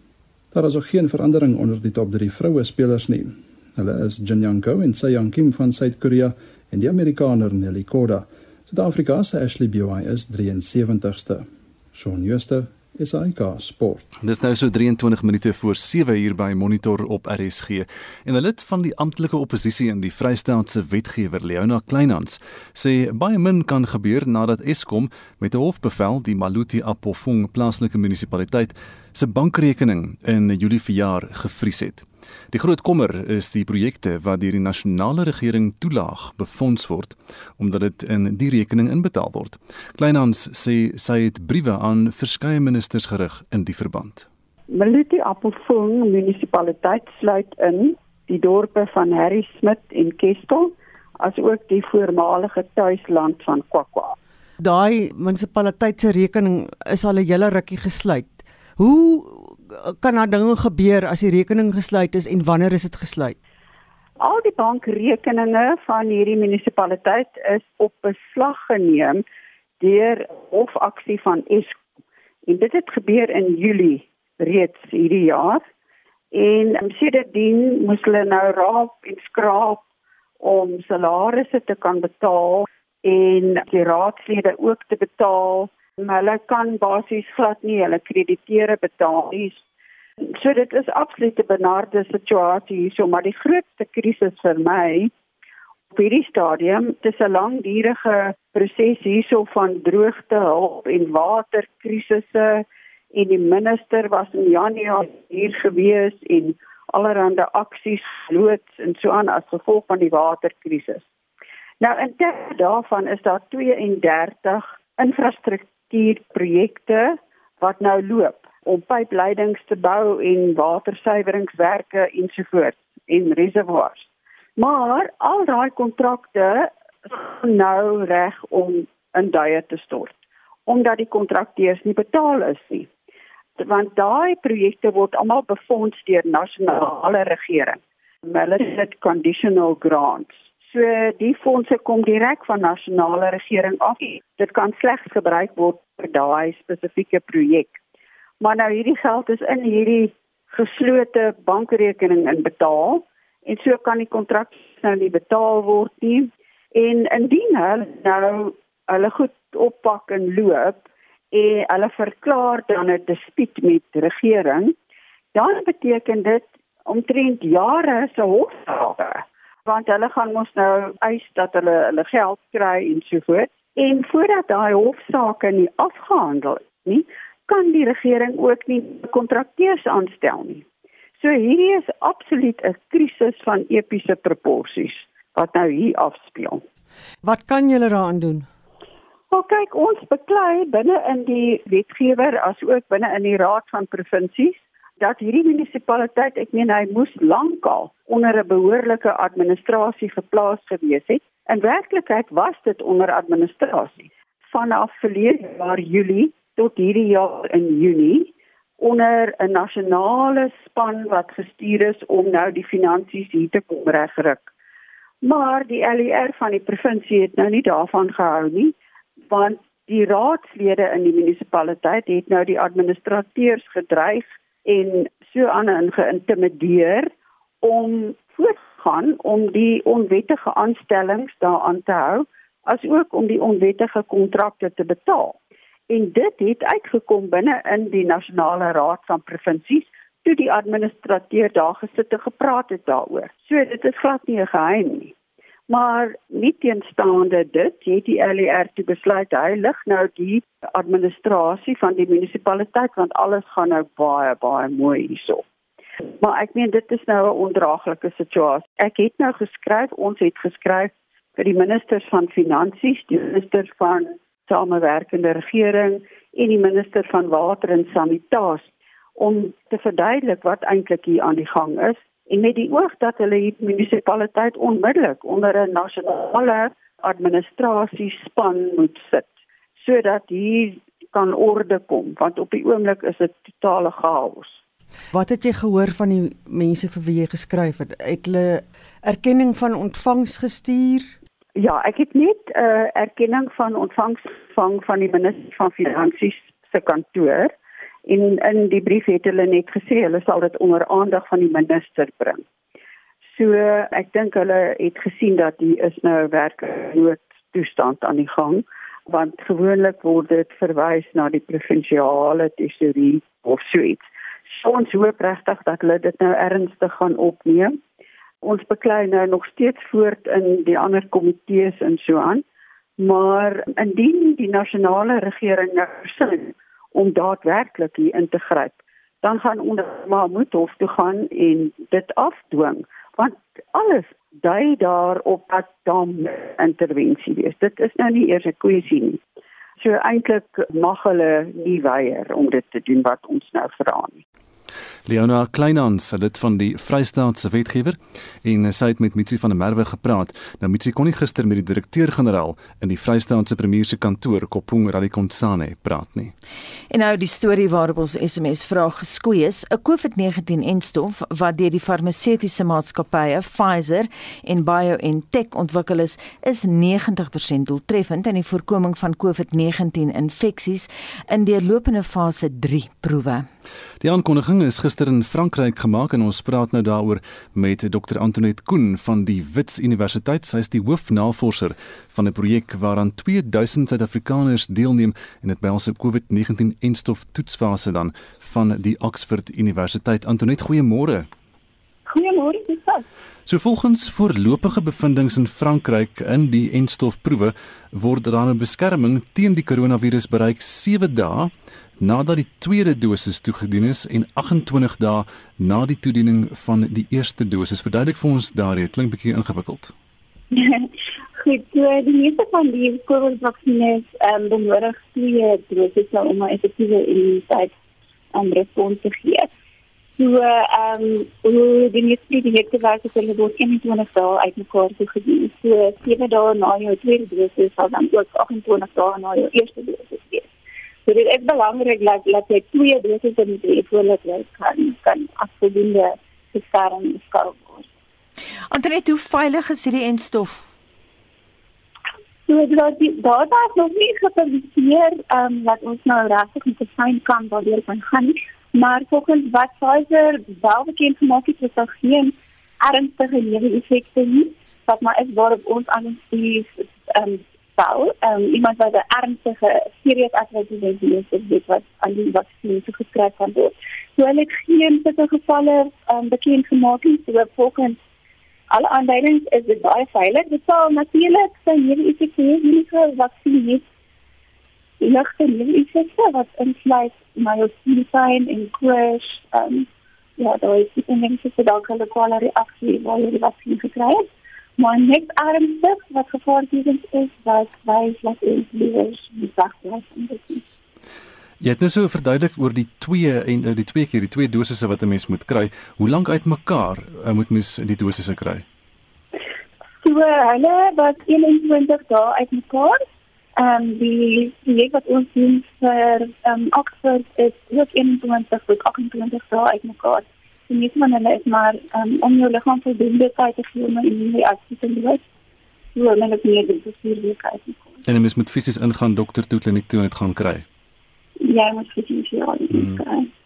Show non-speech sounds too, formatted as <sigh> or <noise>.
Daar is ook geen verandering onder die top 3 vroue spelers nie. Hulle is Jin Young Ko en Sei Young Kim van Suid-Korea en die Amerikaner Nelly Korda. Suid-Afrika se Ashley Buy is 73ste. Shaun Schuster is hy ka sport. Dis nou so 23 minute voor 7 uur by Monitor op RSG. En 'n lid van die amptelike oppositie in die Vrystaatse wetgewer Leona Kleinhans sê baie min kan gebeur nadat Eskom met 'n hofbevel die Maluti Apofong plaaslike munisipaliteit se bankrekening in Julie verjaar gevries het. Die groot kommer is die projekte wat deur die nasionale regering toelaag befonds word omdat dit in die rekening inbetaal word. Kleinhans sê sy het briewe aan verskeie ministers gerig in die verband. Maluti Appelfonds munisipaliteit sluit in die dorpe van Harry Smit en Kestel as ook die voormalige tuisland van Kwakwa. Daai munisipaliteit se rekening is al 'n hele rukkie gesluit. Hoe kan daar dinge gebeur as die rekening gesluit is en wanneer is dit gesluit? Al die bankrekeninge van hierdie munisipaliteit is op beslag geneem deur hofaksie van Eskom. En dit het gebeur in Julie reeds hierdie jaar. En um, sedertdien moes hulle nou raap en skraap om salarisse te kan betaal en die raadslede ook te betaal hulle kan basies glad nie hulle krediteure betaal nie. So dit is absoluut 'n benarde situasie hierso, maar die grootste krisis vir my op hierdie stadium, dis 'n langdurige proses hierso van droogte, hulp en waterkrisisse en die minister was in Januarie hier gewees en allerhande aksies loods en so aan as gevolg van die waterkrisis. Nou in terme daarvan is daar 32 infrastruktuur infrastruktuurprojekte wat nou loop om pypleidings te bou en watersuiweringswerke ensovoorts en reservoirs. Maar al daai kontrakte is nou reg om in duie te stort omdat die kontrakteurs nie betaal is nie. Want daai projekte word almal befonds deur nasionale regering. Hulle het conditional grants. So die fondse kom direk van nasionale regering af. Dit kan slegs gebruik word vir daai spesifieke projek. Maar nou hierdie geld is in hierdie geslote bankrekening inbetaal en so kan die kontrak nou nie betaal word nie. En indien hulle nou hulle goed oppak en loop en hulle verklaar dan 'n dispuut met die regering, dan beteken dit omtrent jare se hofsaake want hulle gaan mos nou eis dat hulle hulle geld kry en so voort. En voordat daai hofsaake nie afgehandel is nie, kan die regering ook nie kontrakteurs aanstel nie. So hierdie is absoluut 'n krisis van epiese proporsies wat nou hier afspeel. Wat kan julle daaraan doen? Wel kyk, ons beklei binne in die wetgewer as ook binne in die raad van provinsies dat hierdie munisipaliteit, ek meen hy moes lankal onder 'n behoorlike administrasie geplaas gewees het. In werklikheid was dit onder administrasie vanaf verlede jaar Julie tot hierdie jaar in Junie onder 'n nasionale span wat gestuur is om nou die finansies hier te kom regryk. Maar die LER van die provinsie het nou nie daarvan gehou nie, want die raadslede in die munisipaliteit het nou die administrateurs gedreig en so aan geïntimideer om voortgaan om die onwettige aanstellings daaraan te hou as ook om die onwettige kontrakte te betaal. En dit het uitgekom binne in die nasionale raad van provinsies toe die administrateur daar gesit en gepraat het daaroor. So dit is glad nie 'n geheim nie. Maar nie teenstaande dit, het die LER toe besluit hy lig nou die administrasie van die munisipaliteit want alles gaan nou baie baie mooi hierso. Maar ek meen dit is nou 'n ondraaglike situasie. Ek het nou geskryf, ons het geskryf vir die ministers van finansies, die minister van samewerkende regering en die minister van water en sanitasie om te verduidelik wat eintlik hier aan die gang is en met die oog dat hulle die munisipaliteit onmiddellik onder 'n nasionale administrasiespan moet sit sodat hier kan orde kom want op die oomblik is dit totale chaos. Wat het jy gehoor van die mense vir wie jy geskryf het? Het hulle erkenning van ontvangs gestuur? Ja, ek het net 'n uh, erkenning van ontvangs van van die minister van finansies se kantoor en in die brief het hulle net gesê hulle sal dit onder aandag van die minister bring. So ek dink hulle het gesien dat die is nou werkloos toestand aan die gang want gewoonlik word dit verwys na die provinsiale tesourie of suits. So ons hoop regtig dat hulle dit nou ernstig gaan opneem. Ons beklei nou nog steeds voort in die ander komitees en so aan. Maar indien die nasionale regering nou sin om daadwerklik hier in te gryp, dan gaan ons maar moet hof toe gaan en dit afdwing want alles dui daarop dat dan intervensie wees. Dit is nou nie eers 'n kwessie nie. So eintlik mag hulle nie weier om dit te doen wat ons nou vra nie. Leona Kleinans, lid van die Vrystaatse Wetgewer, en sy het met Mitsi van der Merwe gepraat. Nou Mitsi kon nie gister met die direkteur-generaal in die Vrystaatse premier se kantoor Kopung Radikontsane praat nie. En nou die storie waarop ons SMS vraag geskoei is, 'n COVID-19-enstof wat deur die farmaseutiese maatskappye Pfizer en BioNTech ontwikkel is, is 90% doeltreffend in die voorkoming van COVID-19-infeksies in deurlopende fase 3 proewe. Die aankondiging is gister in Frankryk gemaak en ons praat nou daaroor met Dr Antoinette Koen van die Wits Universiteit. Sy is die hoofnavorser van 'n projek waaraan 2000 Suid-Afrikaners deelneem en dit by ons COVID-19 enstof toetsfase dan van die Oxford Universiteit. Antoinette, goeiemôre. Goeiemôre, dis dit. So volgens voorlopige bevindinge in Frankryk in die enstofproewe word daar 'n beskerming teen die koronavirus bereik 7 dae nadat die tweede dosis toegedien is en 28 dae na die toediening van die eerste dosis. Verduidelik vir ons daardie, klink bietjie ingewikkeld. <laughs> Goed, so die meeste van die COVID-vaksines um, benodig twee doses om 'n effektiewe immuniteit en um, respons te gee. So ehm um, hoe die meeste die hekte het hulle word 21 dae uit mekaar toegedien. So 7 dae na jou tweede dosis sal dan ook 28 dae na jou eerste dosis wees. So dit is belangrik dat dat jy twee doses van die voorlat kan kan afvoldoende beskerm skou word. Antoinette, hoe veilig is hierdie enstof? So dat die data is nog nie gepubliseer um wat ons nou regtig met fyn kan waardeur kan gaan nie, maar volgens wat Pfizer wel bekend gemaak het, is daar geen ernstige neeweffekte nie wat maar is waarop ons aan die um sou um, iemand wat 'n ernstige serious arthritis het wat aan die vaksin toegeskryf kan word. So hulle het geen sulke gevalle um, bekend gemaak nie. So volgens alle aanduidings is dit baie veilig. Dit sal natuurlik sy hierdie effekte enige vaksin het. Die ligte effekte wat insluit myosine en crash um, ja, daar is die se dalk hulle kwale reaksie waar jy die vaksin gekry het maar net ernstig wat gevaarlikend is wat wys dat ons die sak was en dit Jy het nou so verduidelik oor die twee en uh, die twee keer die twee dosisse wat 'n mens moet kry. Hoe lank uitmekaar uh, moet mens die dosisse kry? So hulle was 21 dae uitmekaar. Ehm um, die die wat ons doen vir ehm um, Oxford is ook 21 tot 28 dae uitmekaar die meeste van hulle is maar um, om jou liggaam voldoende tyd te gee om in die reaksie te lewe. So dan het jy dit bestuur weer kyk. En jy moet fisies ingaan dokter toe kliniek toe en dit gaan kry. Ja, moet fisies ja, hmm. kry.